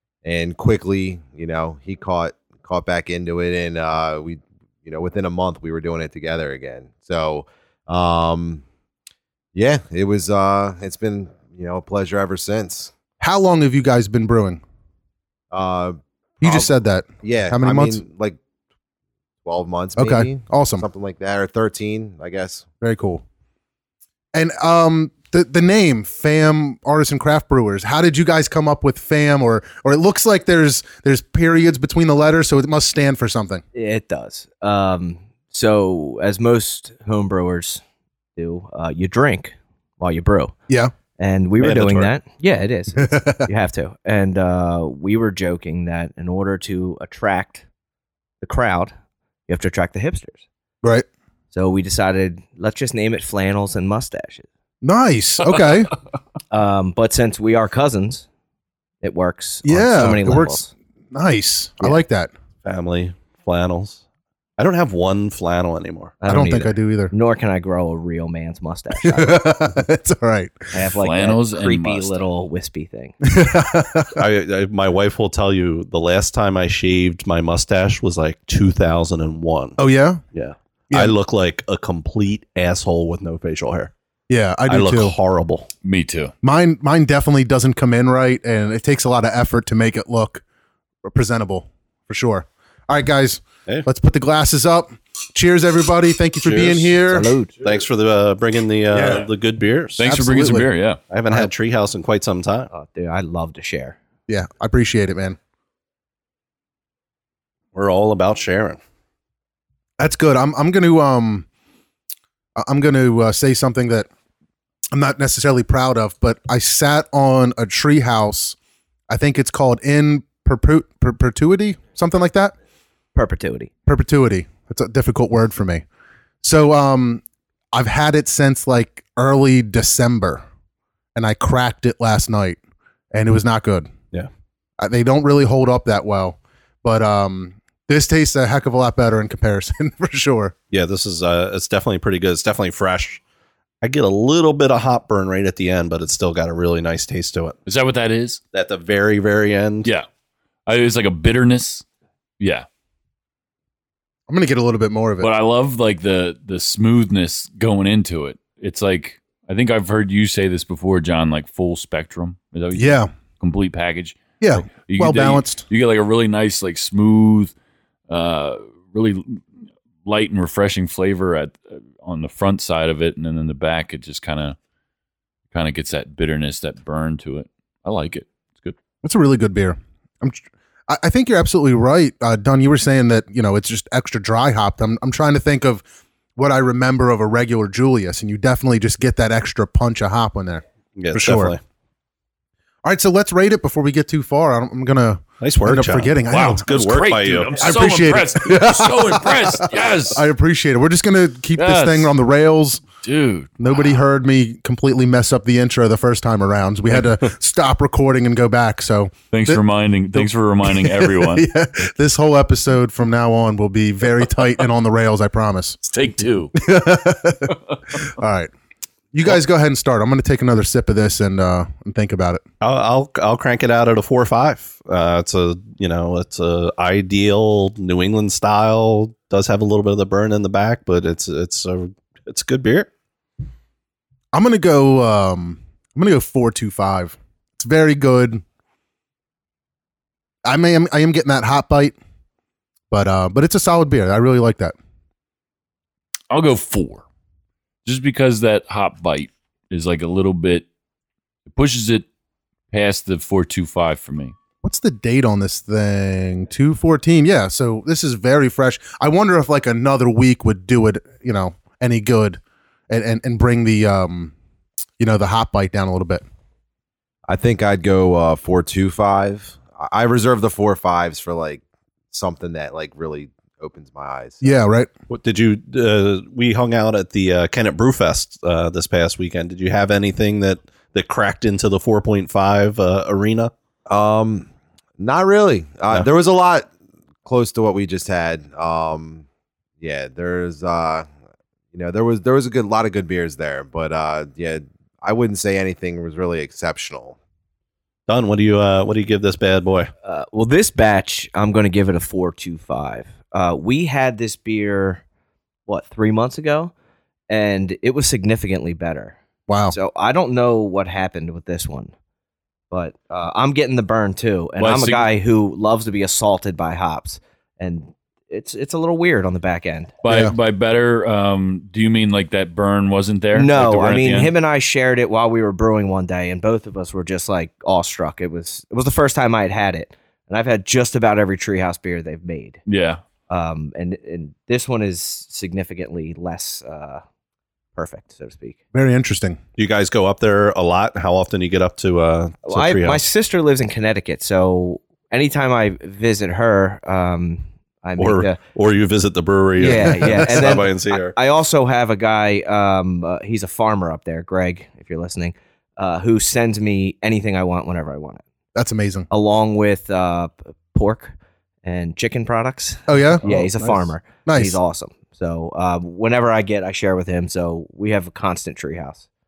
and quickly, you know, he caught caught back into it. And uh, we, you know, within a month, we were doing it together again. So, um, yeah, it was, uh, it's been, you know, a pleasure ever since. How long have you guys been brewing? Uh, You just said that. yeah. How many I months? Mean, like 12 months, maybe. Okay. Awesome. Something like that, or 13, I guess. Very cool. And um the the name Fam Artisan Craft Brewers. How did you guys come up with Fam or or it looks like there's there's periods between the letters so it must stand for something. It does. Um, so, as most home brewers do, uh, you drink while you brew. Yeah. And we were doing Mandatory. that. Yeah, it is. you have to. And uh, we were joking that in order to attract the crowd, you have to attract the hipsters. Right. So we decided let's just name it flannels and mustaches. Nice. Okay. Um, but since we are cousins, it works. on Yeah, so many it works levels. Nice. I Yeah. like that. Family flannels. I don't have one flannel anymore. I don't, think either. I do either. nor can I grow a real man's mustache. I it's all right. have like Flannels that and creepy mustache. little wispy thing. I, I my wife will tell you the last time I shaved my mustache was like 2001. oh yeah, Yeah. Yeah. I look like a complete asshole with no facial hair. yeah. I I, do look too. horrible. Me too. Mine, mine definitely doesn't come in right, and it takes a lot of effort to make it look presentable for sure. All right, guys, Hey. let's put the glasses up. Cheers, everybody! Thank you for Cheers. being here. Thanks for the uh, bringing the uh, the good beers. Thanks for bringing some beer. Absolutely. Yeah. I haven't had Treehouse in quite some time. Oh, dude, I love to share. Yeah, I appreciate it, man. We're all about sharing. That's good. I'm I'm going to um I- I'm going to uh, say something that I'm not necessarily proud of, but I sat on a treehouse. I think it's called in perpu- per- perpetuity, something like that. Perpetuity. Perpetuity. That's a difficult word for me. So um I've had it since like early December, and I cracked it last night, and it was not good. Yeah. Uh, they don't really hold up that well, but um, this tastes a heck of a lot better in comparison for sure. Yeah, this is uh, it's definitely pretty good. It's definitely fresh. I get a little bit of hot burn right at the end, but it's still got a really nice taste to it Is that what that is? at the very, very end. Yeah. I, it's like a bitterness. Yeah. I'm gonna get a little bit more of it. But I love like the the smoothness going into it. It's like I think I've heard you say this before, John, like full spectrum. Is that what you- yeah, complete package. yeah, Like, you well get- balanced. You, get like a really nice, like smooth, uh, really light and refreshing flavor at uh, on the front side of it, and then in the back, it just kind of kind of gets that bitterness, that burn to it. I like it. It's good. That's a really good beer. I'm, tr- I I think you're absolutely right, uh, Don. You were saying that you know it's just extra dry hopped. I'm I'm trying to think of what I remember of a regular Julius, and you definitely just get that extra punch of hop in there. Yeah, For sure. All right, so let's rate it before we get too far. I don't- I'm gonna Nice work, end up John. forgetting. I know. Wow, it's good work by you. I'm I so appreciate it. impressed. I'm so impressed. Yes, I appreciate it. We're just gonna keep Yes. this thing on the rails. dude. Nobody heard me completely mess up the intro the first time around. We had to stop recording and go back. So Thanks The- for reminding. Thanks for reminding everyone. yeah, this whole episode from now on will be very tight and on the rails. I promise. It's take two. All right. You guys go ahead and start. I'm going to take another sip of this and uh, and think about it. I'll, I'll I'll crank it out at a four or five. Uh, it's a you know it's a ideal New England style. Does have a little bit of the burn in the back, but it's it's a it's a good beer. I'm going to go um I'm going to go 425. It's very good. I may I am getting that hot bite, but uh but it's a solid beer. I really like that. I'll go four, just because that hop bite is like a little bit. It pushes it past the four two five for me. What's the date on this thing? 214. Yeah, so this is very fresh. I wonder if like another week would do it, you know, any good and and, and bring the um you know, the hot bite down a little bit. I think I'd go uh, four two five. I- I reserve the four fives for like something that like really opens my eyes. Yeah, right? What did you? Uh, we hung out at the uh, Kennett Brewfest uh, this past weekend. Did you have anything that that cracked into the four point five uh, arena? Um, not really. Uh, No. There was a lot close to what we just had. Um, yeah, there's uh, you know, there was there was a good lot of good beers there, but uh, yeah, I wouldn't say anything was really exceptional. Don, what do you uh, what do you give this bad boy? Uh, well, this batch, I'm going to give it a 425. Uh, we had this beer, what, three months ago? And it was significantly better. Oh. Wow. So I don't know what happened with this one, but uh, I'm getting the burn too. And Well, I'm a sig- guy who loves to be assaulted by hops. And it's, it's a little weird on the back end. By Yeah. by better, um, do you mean like that burn wasn't there? Like the No, burn at I the mean end? him and I shared it while we were brewing one day, and both of us were just like awestruck. It was it was the first time I had had it, and I've had just about every Treehouse beer they've made. Yeah, Um, and and this one is significantly less uh, perfect, so to speak. Very interesting. Do you guys go up there a lot? How often do you get up to? Uh, to Well, I, my Treehouse? sister lives in Connecticut, so anytime I visit her, um, I make Or- the, or you visit the brewery. Yeah, yeah. And stop then by and see I- her. I, also have a guy. Um, uh, he's a farmer up there, Greg, if you're listening, uh, who sends me anything I want whenever I want it, That's amazing. along with uh, p- pork and chicken products. Oh yeah, yeah, he's a farmer. nice. He's awesome. So uh, whenever I get, I share with him. So we have a constant treehouse.